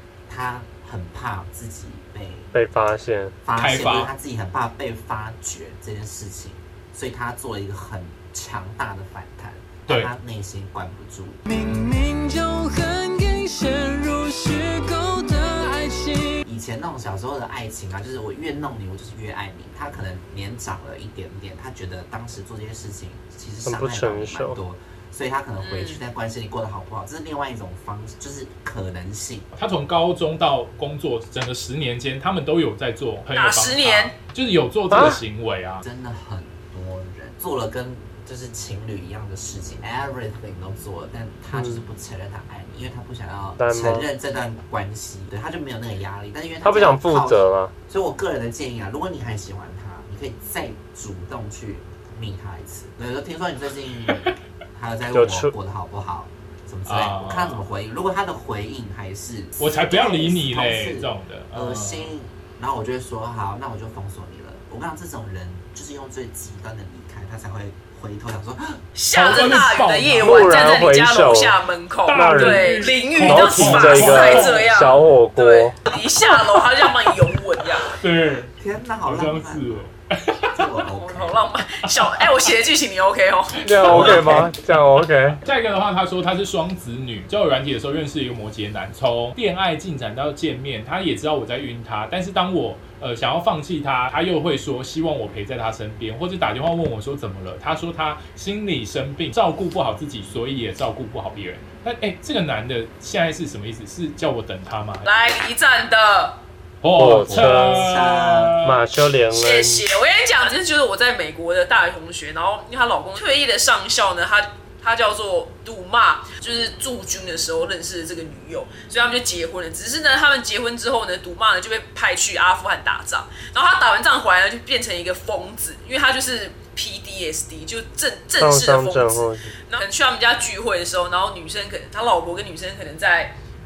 他很怕自己被被发现，发开现，发因为他自己很怕被发觉这件事情，所以他做了一个很强大的反弹，对但他内心管不住。明明就很硬，陷入虚构的爱情。以前那种小时候的爱情啊，就是我越弄你，我就是越爱你。他可能年长了一点点，他觉得当时做这些事情其实伤害很不到成你熟蛮多，所以他可能回去再关心你过得好不好，这是另外一种方式，就是可能性。他从高中到工作整个十年间，他们都有在做朋友哪帮10他年，就是有做这个啊行为啊。真的很多人做了跟就是情侣一样的事情，everything 都做了，但他就是不承认他爱你，因为他不想要但吗承认这段关系，对，他就没有那个压力。但是因为他不想负靠责嘛？所以我个人的建议啊，如果你还喜欢他，你可以再主动去密他一次。比如说，听说你最近还有在问就出我过得好不好，什么之类的，啊我看他怎么回应。如果他的回应还是我才不要理你还嘞，是这种的，嗯恶心，然后我就会说好，那我就封锁你了。我跟你讲，这种人就是用最极端的离开，他才会回头想说， 下着大雨的夜晚，站在你家楼下门口，大人对，淋雨然到后洒提晒着一这个样，小火锅，对，一下楼他就想帮你拥吻这样，对，天哪，好好浪像漫是哦，哦。这我我 OK，好浪漫。小哎，我写的剧情你 OK 哦？这样 OK 吗？这样 OK？下一个的话，他说他是双子女，交友软体的时候认识一个摩羯男，从恋爱进展到见面，他也知道我在晕他，但是当我呃想要放弃他，他又会说希望我陪在他身边，或者打电话问我说怎么了，他说他心理生病，照顾不好自己，所以也照顾不好别人。那哎、这个男的现在是什么意思？是叫我等他吗？哦来离站的，火车马修连谢恩，谢。我跟你讲，这就是我在美国的大学同学，然后因为她老公退役的上校呢，他他叫做杜骂，就是驻军的时候认识的这个女友，所以他们就结婚了。只是呢，他们结婚之后呢，杜骂呢就被派去阿富汗打仗，然后他打完仗回来呢，就变成一个疯子，因为他就是 PDSD，就正正创式的伤症疯子。候群。那可能去他们家聚会的时候，然后女生可能她老婆跟女生可能在